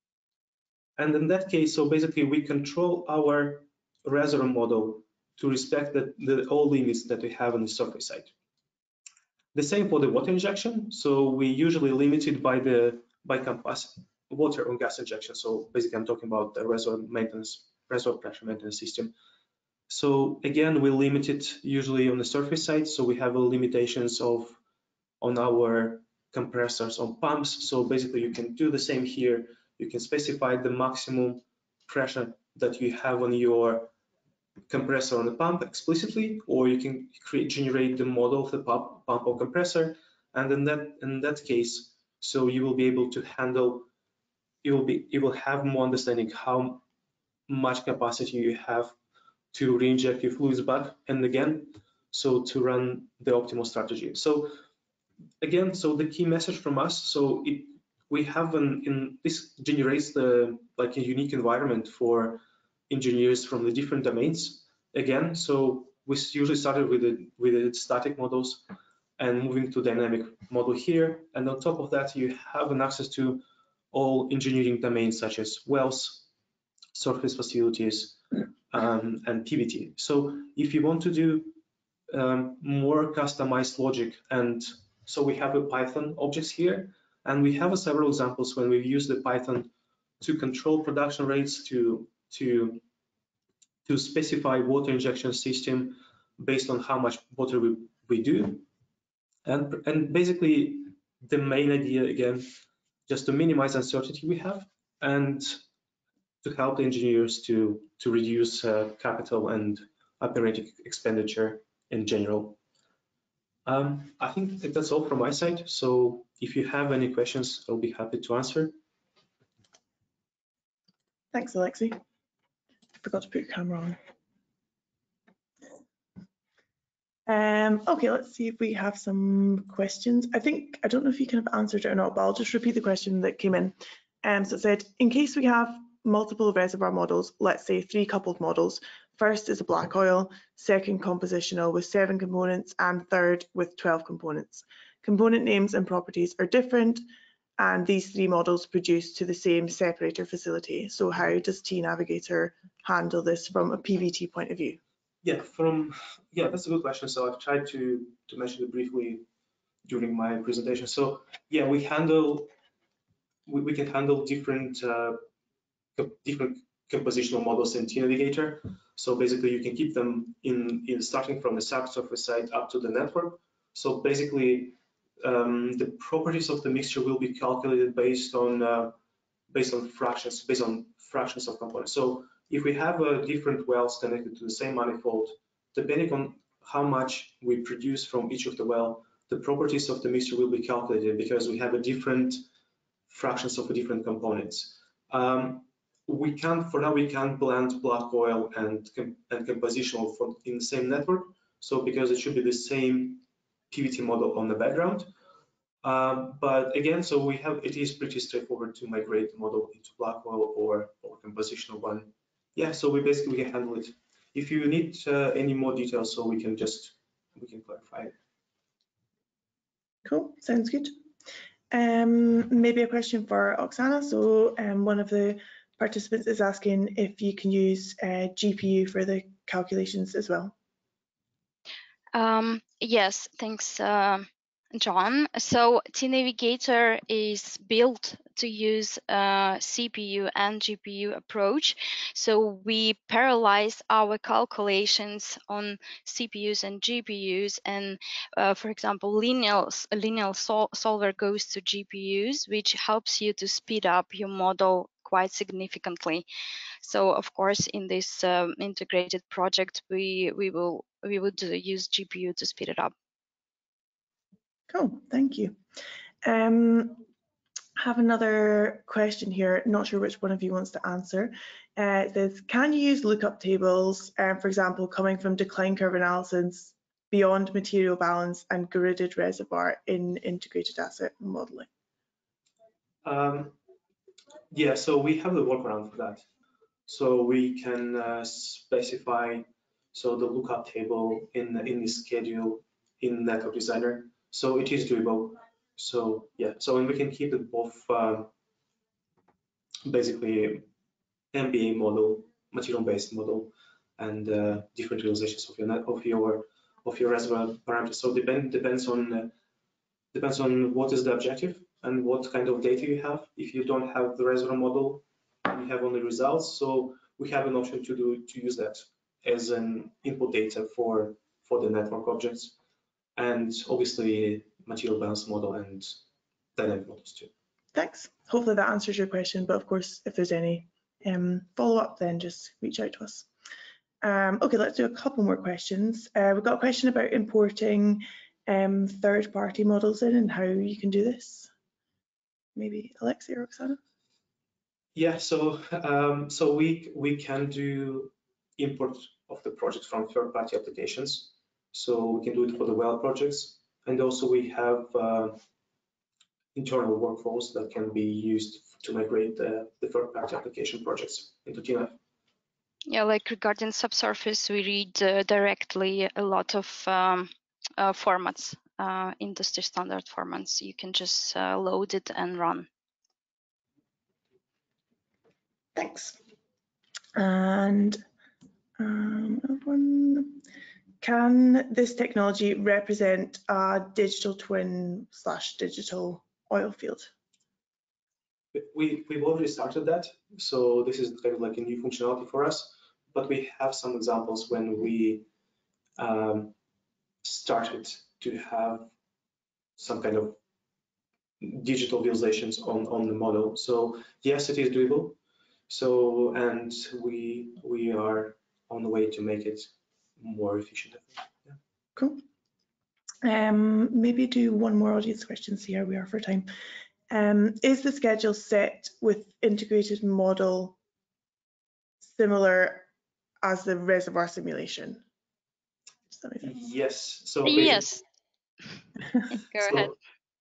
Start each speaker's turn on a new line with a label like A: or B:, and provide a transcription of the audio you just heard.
A: And in that case, so basically, we control our reservoir model to respect the, the all limits that we have on the surface side. The same for the water injection. So we usually limit it by the by compass water or gas injection. So basically, I'm talking about the reservoir maintenance, reservoir pressure maintenance system. So again, we limit it usually on the surface side. So we have limitations of on our compressors on pumps. So basically you can do the same here. You can specify the maximum pressure that you have on your compressor on the pump explicitly, or you can create generate the model of the pump, pump or compressor. And in that in that case, so you will be able to handle, you will be you will have more understanding how much capacity you have to reinject your fluids back and again, so to run the optimal strategy. So again, so the key message from us, so it, we have an, in this generates the like a unique environment for engineers from the different domains. Again, so we usually started with the with the static models and moving to dynamic model here. And on top of that, you have an access to all engineering domains such as wells, surface facilities, um, and PVT. So if you want to do um, more customized logic and so we have a Python objects here, and we have several examples when we've used the Python to control production rates, to to to specify water injection system based on how much water we, we do. And, and basically the main idea again, just to minimize uncertainty we have and to help the engineers to, to reduce uh, capital and operating expenditure in general. Um, I think that's all from my side. So if you have any questions, I'll be happy to answer.
B: Thanks, Alexei. Forgot to put your camera on. Um, okay, let's see if we have some questions. I think, I don't know if you kind of answered it or not, but I'll just repeat the question that came in. Um, so it said, in case we have multiple reservoir models, let's say three coupled models, First is a black oil, second compositional with seven components, and third with 12 components. Component names and properties are different, and these three models produce to the same separator facility. So how does tNavigator handle this from a PVT point of view?
A: yeah, from yeah, that's a good question. So I've tried to to mention it briefly during my presentation. So yeah, we handle we, we can handle different uh, different compositional models in tNavigator. So basically, you can keep them in in starting from the subsurface side up to the network. So basically, um, the properties of the mixture will be calculated based on uh, based on fractions, based on fractions of components. So if we have uh, different wells connected to the same manifold, depending on how much we produce from each of the well, the properties of the mixture will be calculated because we have a different fractions of different components. Um, we can't, for now, we can't blend black oil and, and compositional for, in the same network. So because it should be the same PVT model on the background. Um, but again, so we have, it is pretty straightforward to migrate the model into black oil or, or compositional one. Yeah, so we basically can handle it. If you need uh, any more details, so we can just, we can clarify it.
B: Cool, sounds good. Um, maybe a question for Oksana. So um, one of the participants is asking if you can use uh, GPU for the calculations as well.
C: Um, yes, thanks, uh, John. So tNavigator is built to use a CPU and GPU approach. So we parallelize our calculations on CPUs and GPUs. And uh, for example, linear, linear sol solver goes to GPUs, which helps you to speed up your model quite significantly. So of course, in this um, integrated project, we we will we would use GPU to speed it up.
B: Cool, thank you. Um, have another question here. Not sure which one of you wants to answer. Uh, it says, can you use lookup tables, um, for example, coming from decline curve analysis beyond material balance and gridded reservoir in integrated asset modeling?
A: Um, yeah, so we have the workaround for that. So we can uh, specify so the lookup table in in the schedule in Network Designer. So it is doable. So yeah, so and we can keep it both um, basically MBA model, material-based model, and uh, different realizations of your of your of your reservoir parameters. So depend depends on uh, depends on what is the objective and what kind of data you have. If you don't have the reservoir model, you have only results. So we have an option to do to use that as an input data for for the network objects, and obviously material balance model and dynamic models too.
B: Thanks. Hopefully that answers your question. But of course, if there's any um, follow up, then just reach out to us. Um, okay, let's do a couple more questions. Uh, we've got a question about importing um, third party models in and how you can do this maybe Alexei or Oksana?
A: Yeah, so um, so we we can do import of the project from third-party applications. So we can do it for the well projects, and also we have uh, internal workflows that can be used to migrate the, the third-party application projects into TNAV.
C: Yeah, like regarding subsurface, we read uh, directly a lot of um, uh, formats uh, industry standard formats. You can just uh, load it and run.
B: Thanks. And um, can this technology represent a digital twin slash digital oil field?
A: We, we've already started that. So this is kind of like a new functionality for us, but we have some examples when we um, started to have some kind of digital visualizations on, on the model. So yes, it is doable. So, and we, we are on the way to make it more efficient.
B: Yeah. Cool. Um, maybe do one more audience question, see how we are for time. Um, is the schedule set with integrated model similar as the reservoir simulation?
A: Yes. So
C: yes. Go
A: so,
C: ahead.